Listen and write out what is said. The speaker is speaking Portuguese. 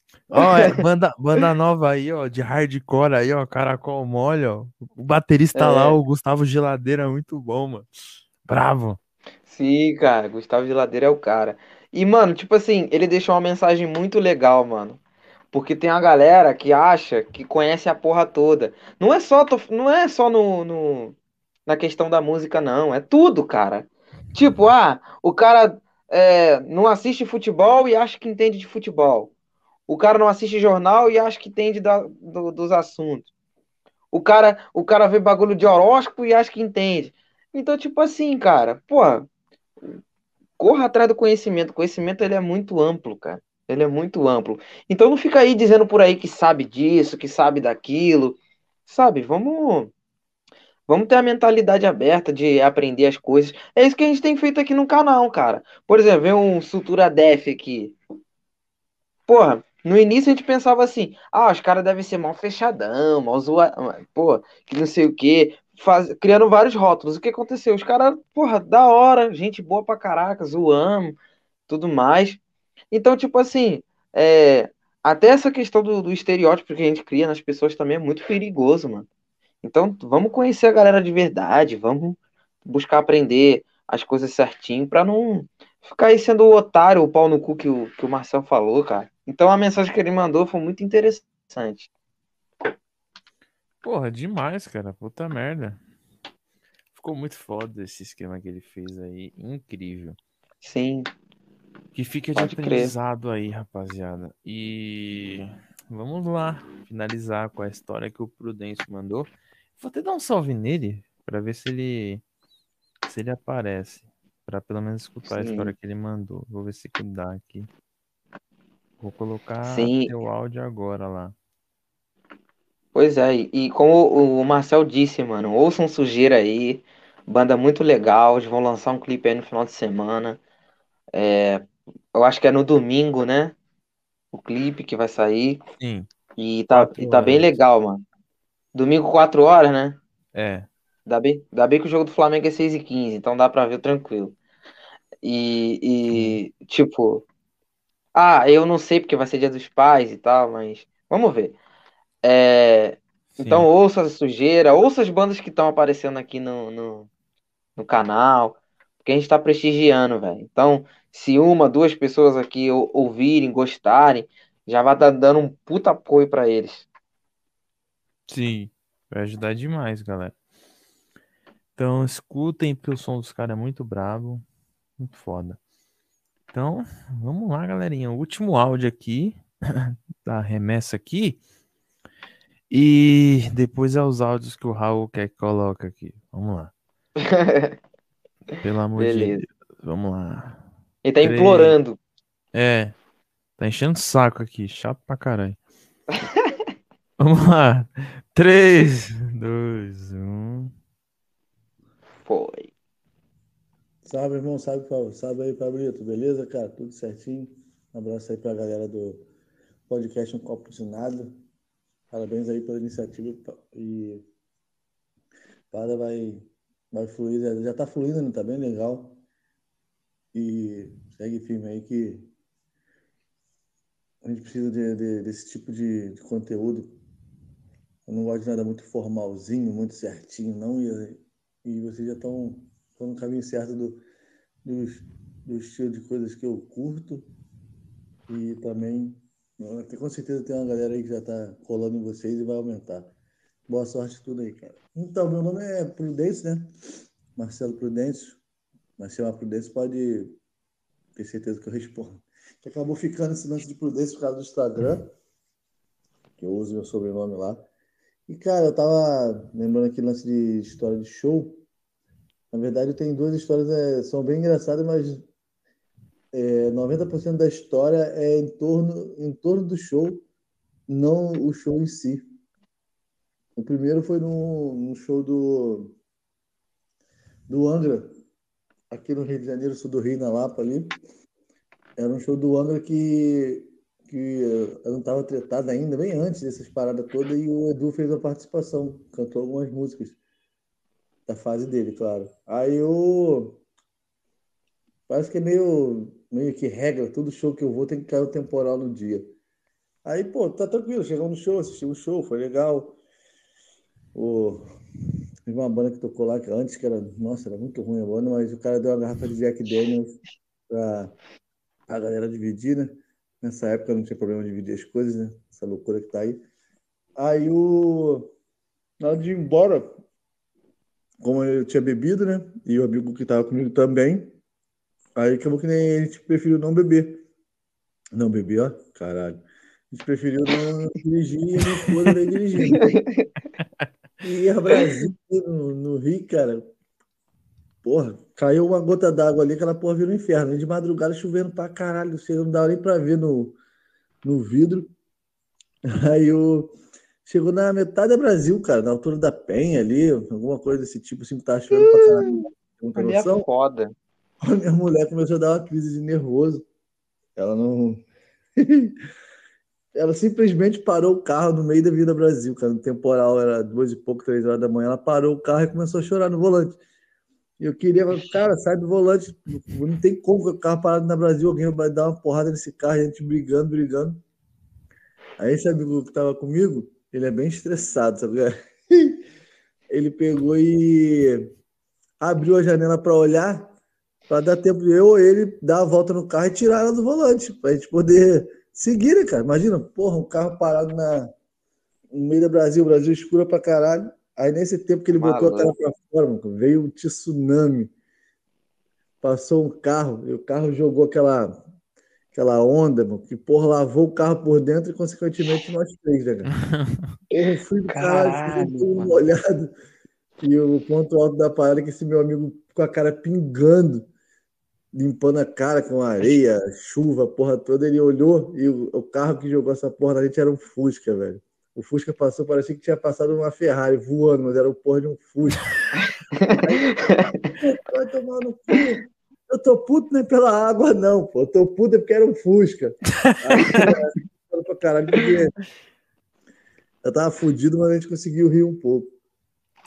Ó, é, banda, banda nova aí, ó, de hardcore aí, ó, Caracol Mole, ó. O baterista É. lá, o Gustavo Geladeira, muito bom, mano. Bravo. Sim, cara, Gustavo Geladeira é o cara. E, mano, tipo assim, ele deixou uma mensagem muito legal, mano. Porque tem a galera que acha que conhece a porra toda. Não é só, não é só no, no- na questão da música, não. É tudo, cara. Tipo, ah, o cara é, não assiste futebol e acha que entende de futebol. O cara não assiste jornal e acha que entende da- do- dos assuntos. O cara, o cara vê bagulho de horóscopo e acha que entende. Então, tipo assim, cara, porra, corra atrás do conhecimento. O conhecimento ele é muito amplo, cara. Ele é muito amplo. Então não fica aí dizendo por aí que sabe disso, que sabe daquilo. Sabe? Vamos vamos ter a mentalidade aberta de aprender as coisas. É isso que a gente tem feito aqui no canal, cara. Por exemplo, vem um Sutura Def aqui. Porra, no início a gente pensava assim: "Ah, os caras devem ser mal fechadão, mal zoa, pô, que não sei o quê", faz... criando vários rótulos. O que aconteceu? Os caras, porra, da hora, gente boa pra caraca, zoamos, tudo mais. Então, tipo assim, é, até essa questão do, do estereótipo que a gente cria nas pessoas também é muito perigoso, mano. Então, vamos conhecer a galera de verdade, vamos buscar aprender as coisas certinho pra não ficar aí sendo o otário, o pau no cu que o, que o Marcel falou, cara. Então, a mensagem que ele mandou foi muito interessante. Porra, demais, cara. Puta merda. Ficou muito foda esse esquema que ele fez aí. Incrível. Sim. Que fica de Pode crer. aprendizado aí, rapaziada. E vamos lá finalizar com a história que o Prudêncio mandou. Vou até dar um salve nele pra ver se ele se ele aparece, Pra pelo menos escutar a Sim. história que ele mandou. Vou ver se que dá aqui. Vou colocar Sim. teu áudio agora lá. Pois é, e, como o Marcel disse, mano, ouçam sujeira aí, Banda muito legal. Eles vão lançar um clipe aí no final de semana. É, eu acho que é no domingo, né? O clipe que vai sair. Sim. E tá, e tá bem legal, mano. Domingo, 4 horas, né? É. Dá bem, dá bem que o jogo do Flamengo é 6 e 15 então dá pra ver tranquilo. E, e, tipo, ah, eu não sei porque vai ser dia dos pais e tal, mas vamos ver. É, então ouça a sujeira, ouça as bandas que estão aparecendo aqui no, no, no canal, porque a gente tá prestigiando, velho. Então, se uma, duas pessoas aqui ou- ouvirem, gostarem, já vai estar dando um puta apoio pra eles. Sim. Vai ajudar demais, galera. Então, escutem, porque o som dos caras é muito brabo. Muito foda. Então, vamos lá, galerinha. O último áudio aqui, da remessa aqui. E depois é os áudios que o Raul quer que coloque aqui. Vamos lá. Pelo amor de Beleza. Deus. Vamos lá. Ele tá Três. implorando. É. Tá enchendo o saco aqui. Chato pra caralho. Vamos lá. 3, 2, 1. Foi. Salve, irmão. Salve, Paulo. Salve aí, Pablito. Beleza, cara? Tudo certinho. Um abraço aí pra galera do podcast Um Copo de Nada. Parabéns aí pela iniciativa. E para vai, vai fluir. Já, já tá fluindo, né? Tá bem legal. E segue firme aí que a gente precisa de, de- desse tipo de, de conteúdo. Eu não gosto de nada muito formalzinho, muito certinho, não. E, e vocês já estão no caminho certo do, do, do estilo de coisas que eu curto. E também, com certeza tem uma galera aí que já está colando em vocês e vai aumentar. Boa sorte tudo aí, cara. Então, meu nome é Prudêncio, né? Marcelo Prudêncio. Chamar Prudêncio pode ter certeza que eu respondo. Que acabou ficando esse lance de Prudêncio por causa do Instagram, que eu uso meu sobrenome lá. E, cara, eu tava lembrando aqui lance de história de show. Na verdade, tenho duas histórias, é, são bem engraçadas, mas é, 90% da história é em torno, em torno do show, não o show em si. O primeiro foi no, no show do, do Angra, aqui no Rio de Janeiro, sul do Rio, na Lapa ali. Era um show do Angra que, que eu não estava tretado ainda, bem antes dessas paradas todas, e o Edu fez a participação, cantou algumas músicas da fase dele, claro. Aí eu. Parece que é meio, meio que regra, todo show que eu vou tem que cair o temporal no dia. Aí, pô, tá tranquilo, chegamos no show, assistimos o show, foi legal. O... Teve uma banda que tocou lá que antes, que era. Nossa, era muito ruim a banda, mas o cara deu uma garrafa de Jack Daniels pra a galera dividir, né? Nessa época não tinha problema de dividir as coisas, né? Essa loucura que tá aí. Aí o. Na hora de ir embora, como eu tinha bebido, né? E o amigo que tava comigo também. Aí acabou que nem a gente preferiu não beber. Não beber, ó, caralho. A gente preferiu não dirigir e a minha esposa veio dirigindo. E a Brasil no, no Rio, cara, porra, caiu uma gota d'água ali, aquela porra virou um inferno. E de madrugada chovendo pra caralho, você não dava nem pra ver no, no vidro. Aí o. Chegou na metade da Brasil, cara, na altura da Penha ali, alguma coisa desse tipo, assim, que tava chovendo pra caralho. Ali é foda. A minha mulher começou a dar uma crise de nervoso. Ela não. Ela simplesmente parou o carro no meio da Vida Brasil, cara. No temporal era duas e pouco, três horas da manhã. Ela parou o carro e começou a chorar no volante. Eu queria, cara, sai do volante. Não tem como o carro parado na Brasil, alguém vai dar uma porrada nesse carro, a gente brigando, brigando. Aí esse amigo que tava comigo, ele é bem estressado, sabe? Ele pegou e abriu a janela para olhar, para dar tempo de eu ou ele dar a volta no carro e tirar ela do volante, para a gente poder seguir, né, cara? Imagina, porra, um carro parado na, no meio do Brasil, Brasil escura pra caralho. Aí nesse tempo que ele botou a cara Maluco. pra fora, mano, veio um tsunami. Passou um carro, e o carro jogou aquela, aquela onda, mano, que porra lavou o carro por dentro e, consequentemente, nós três, né, cara? Porra, eu fui do caralho, Caralho, molhado. E o ponto alto da parada é que esse meu amigo com a cara pingando, limpando a cara com areia, chuva, porra toda, ele olhou e o, o carro que jogou essa porra na gente era um Fusca, velho. O Fusca passou, parecia que tinha passado uma Ferrari voando, mas era o porra de um Fusca. Vai tomar no cu. Eu tô puto nem pela água, não, pô. Eu tô puto é porque era um Fusca. Aí, pra caralho, porque eu tava fudido, mas a gente conseguiu rir um pouco.